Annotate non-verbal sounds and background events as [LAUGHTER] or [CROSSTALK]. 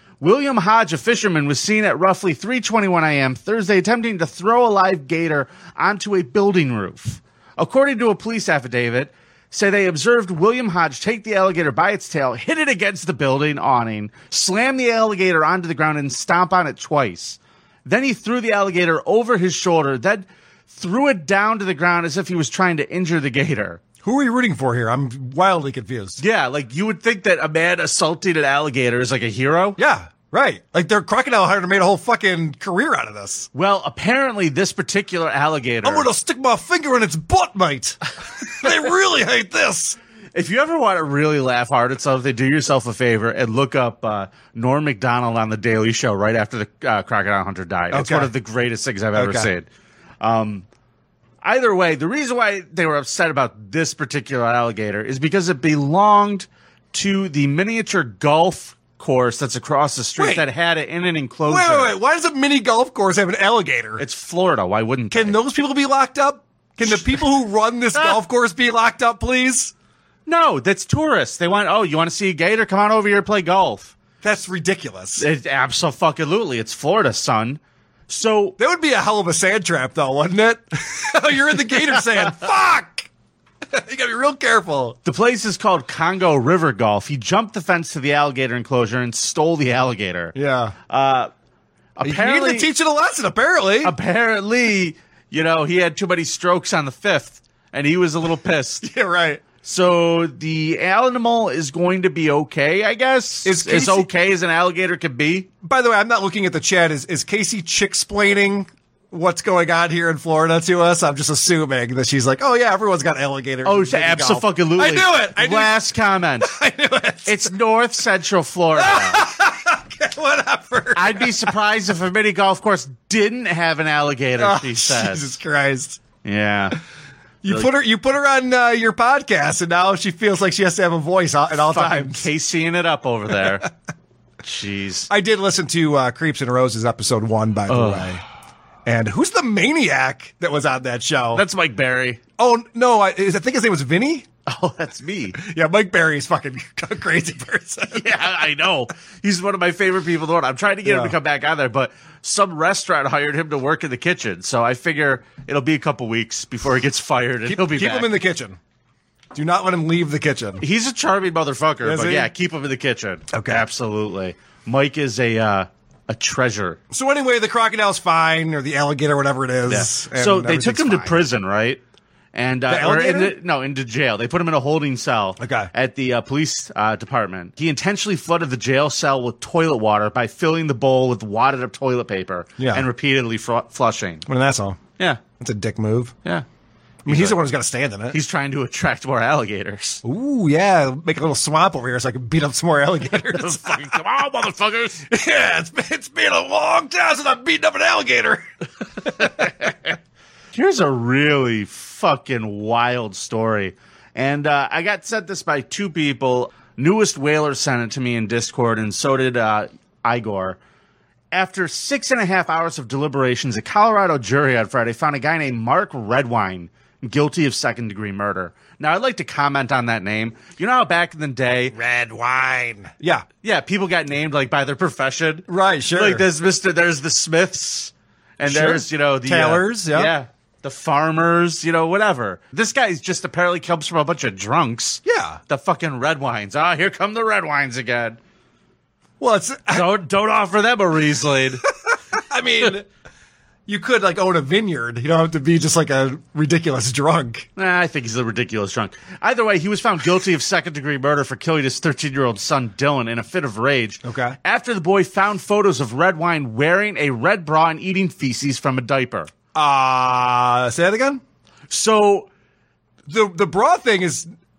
William Hodge, a fisherman, was seen at roughly 3:21 a.m. Thursday attempting to throw a live gator onto a building roof. According to a police affidavit, say they observed William Hodge take the alligator by its tail, hit it against the building awning, slam the alligator onto the ground and stomp on it twice. Then he threw the alligator over his shoulder, then threw it down to the ground as if he was trying to injure the gator. Who are you rooting for here? I'm wildly confused. Yeah, like you would think that a man assaulting an alligator is like a hero. Yeah, right. Like their crocodile hunter made a whole fucking career out of this. Well, apparently this particular alligator. I'm gonna stick my finger in its butt, mate. they really hate this. If you ever want to really laugh hard at something, do yourself a favor and look up uh, Norm McDonald on The Daily Show right after the uh, Crocodile Hunter died. It's Okay. one of the greatest things I've ever Okay. seen. Um, either way, the reason why they were upset about this particular alligator is because it belonged to the miniature golf course that's across the street Wait. that had it in an Wait, enclosure. wait, wait. Why does a mini golf course have an alligator? It's Florida. Why wouldn't Can those people be locked up? Can the people who run this golf course be locked up, please? No, that's tourists. They want, oh, you want to see a gator? Come on over here and play golf. That's ridiculous. It, absolutely. It's Florida, son. So That would be a hell of a sand trap, though, wouldn't it? [LAUGHS] oh, you're in the gator [LAUGHS] sand. Fuck! you gotta be real careful. the place is called Congo River Golf. He jumped the fence to the alligator enclosure and stole the alligator. Yeah. Uh, you apparently, need to teach it a lesson, apparently. apparently, you know, he had too many strokes on the fifth, and he was a little [LAUGHS] pissed. [LAUGHS] yeah, right. So the animal is going to be okay, I guess. Is as Casey- okay as an alligator could be. By the way, I'm not looking at the chat. Is is Casey explaining what's going on here in Florida to us? I'm just assuming that she's like, oh yeah, everyone's got alligators. Oh, and mini golf." absolutely! I knew it. I knew Last comment. I knew it. It's North Central [LAUGHS] Florida. [LAUGHS] whatever. I'd be surprised if a mini golf course didn't have an alligator. Oh, [LAUGHS] [LAUGHS] she says. Jesus Christ. Yeah. You Really? put her, you put her on uh, your podcast, and now she feels like she has to have a voice all- at all Fucking times. Caseying it up over [LAUGHS] there. Jeez. I did listen to uh, Creeps and Roses episode one, by the Ugh. way. And who's the maniac that was on that show? That's Mike Barry. oh no, I, is- I think his name was Vinny. Oh, that's me. Yeah, Mike Barry's fucking [LAUGHS] a crazy person. [LAUGHS] Yeah, I know. He's one of my favorite people in the world. I'm trying to get him Yeah. to come back on there, but some restaurant hired him to work in the kitchen. So I figure it'll be a couple weeks before he gets fired and [LAUGHS] Keep, he'll be keep back. him in the kitchen. Do not let him leave the kitchen. He's a charming motherfucker, Is but he? yeah, keep him in the kitchen. Okay. Absolutely. Mike is a uh, a treasure. So anyway, the crocodile's fine, or the alligator, whatever it is. and So they took everything's him to fine. prison, right? And uh, The or in alligator? the- no, into jail. They put him in a holding cell. Okay. At the uh, police uh, department, he intentionally flooded the jail cell with toilet water by filling the bowl with wadded up toilet paper Yeah. and repeatedly fr- flushing. What an asshole. Yeah, That's a dick move. yeah. I mean, he's, the one who's got to stand in it. He's trying to attract more [LAUGHS] alligators. Ooh, yeah, make a little swamp over here so I can beat up some [LAUGHS] more alligators. [LAUGHS] Fucking come on, motherfuckers! yeah, it's, it's been a long time since I've beaten up an alligator. [LAUGHS] Here's a really fucking wild story. And uh, I got sent this by two people. Newest Whaler sent it to me in Discord, and so did uh, Igor. After six and a half hours of deliberations, a Colorado jury on Friday found a guy named Mark Redwine guilty of second degree murder. Now, I'd like to comment on that name. You know how back in the day, Red wine. Yeah, yeah, people got named like by their profession. right, sure. Like there's Mister, there's the Smiths, and Sure. there's you know the uh, Taylors, yeah. yeah, the farmers, you know, whatever. This guy's just apparently comes from a bunch of drunks. Yeah. The fucking red wines. Ah, here come the red wines [LAUGHS] again. Well, it's [LAUGHS] don't don't offer them a Riesling. [LAUGHS] I mean, you could like own a vineyard. You don't have to be just like a ridiculous drunk. Nah, I think he's a ridiculous drunk. Either way, he was found guilty of second degree murder for killing his 13 year old son Dylan in a fit of rage. Okay. After the boy found photos of red wine wearing a red bra and eating feces from a diaper. Uh say that again. So the the bra thing is